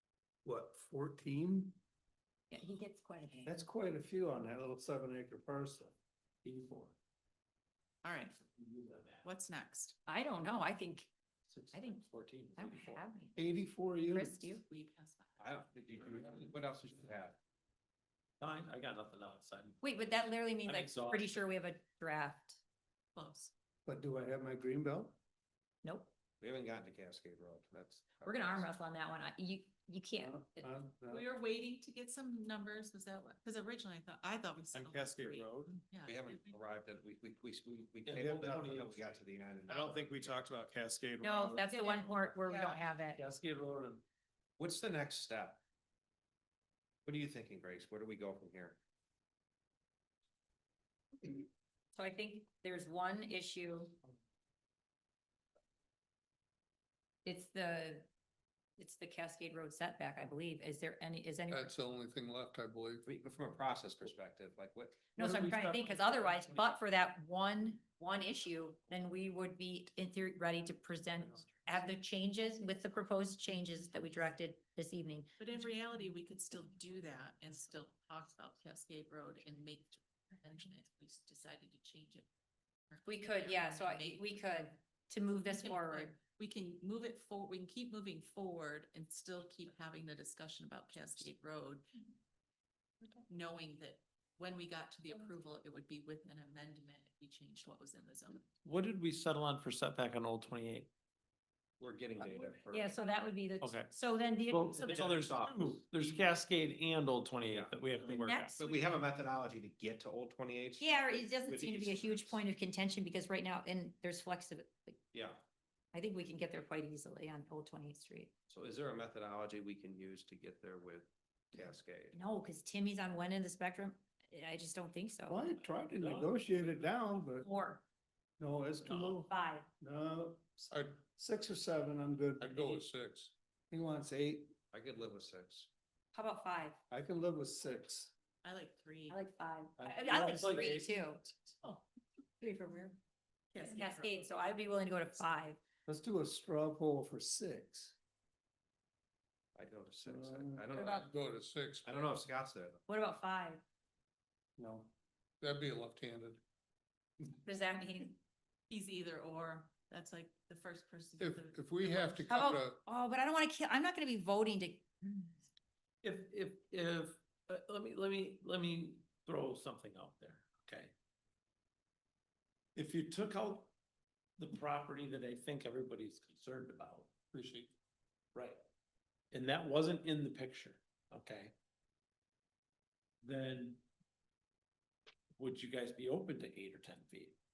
What, fourteen? Yeah, he gets quite a bit. That's quite a few on that little seven acre parcel. People. All right, what's next? I don't know. I think, I think Fourteen. I don't have any. Eighty-four Chris, units. do you? We passed that. I don't think you can, what else would you have? Fine, I got nothing else. I'm- Wait, but that literally means I'm like, pretty exhausted. sure we have a draft. Close. But do I have my green belt? Nope. We haven't gotten to Cascade Road, that's. We're gonna arm wrestle on that one. I- You, you can't. Uh, uh, We were waiting to get some numbers, was that what, because originally I thought, I thought we said. On oh, Cascade wait, Road, Uh, Yeah. we haven't did mm-hmm. we? arrived at, we, we, we, we- we Yeah, we tabled it haven't until done it. we got to the end. I don't think we talked about Cascade. No, Road. that's the one part where we Yeah. don't have it. Cascade Road and What's the next step? What are you thinking, Grace? Where do we go from here? So I think there's one issue. It's the, it's the Cascade Road setback, I believe. Is there any, is any? That's the only thing left, I believe. We- From a process perspective, like what, No, What so do I'm we trying to stop think, when because we stop otherwise, when we- but for that one, one issue, then we would be in theory, ready to present, have the changes with the proposed changes that we directed this evening. But in reality, we could still do that and still talk about Cascade Road and make, mention it, we s- decided to change it. We could, yeah, so I, Maybe. we could, to move this We can- forward. We can move it for, we can keep moving forward and still keep having the discussion about Cascade Road. Knowing that when we got to the approval, it would be with an amendment if we changed what was in the zone. What did we settle on for setback on Old Twenty-Eight? we're getting data for. Uh, Yeah, so that would be the, Okay. so then the. Well, so the- so there's two, there's Cascade and Old Twenty-Eight that we have to work out. Next But we have a methodology to get to Old Twenty Eight. Yeah, or it doesn't with seem to these be a huge numbers. point of contention because right now, and there's flexibility. Yeah, I think we can get there quite easily on Old Twenty Eighth Street. so is there a methodology we can use to get there with Cascade? No, because Timmy's on one end of the spectrum. I just don't think so. Well, I tried to No. negotiate it down, but Or no, it's too No. low. five. No, s- I'd, six or seven, I'm good. I'd go with six. He wants eight. I could live with six. How about five? I can live with six. I like three. I like five. I- I- I yeah, like it's like three eight. too. Oh. Three from where? Cascade Road. Cascade, so I'd be willing to go to five. Let's do a straw poll for six. I'd go to six. Uh, I- I don't What know. about- Go to six. I don't know if Scott's there. though. What about five? No. That'd be left-handed. Does that mean, He's either or, that's like the first person. If, the- if we the have most- to how cut about, a, oh, but I don't want to kill, I'm not going to be voting to, If, if, if, uh, let me, let me, let me throw something out there, okay? If you took out the property that I think everybody's concerned about. Appreciate. Right. And that wasn't in the picture, okay? Then would you guys be open to eight or ten feet?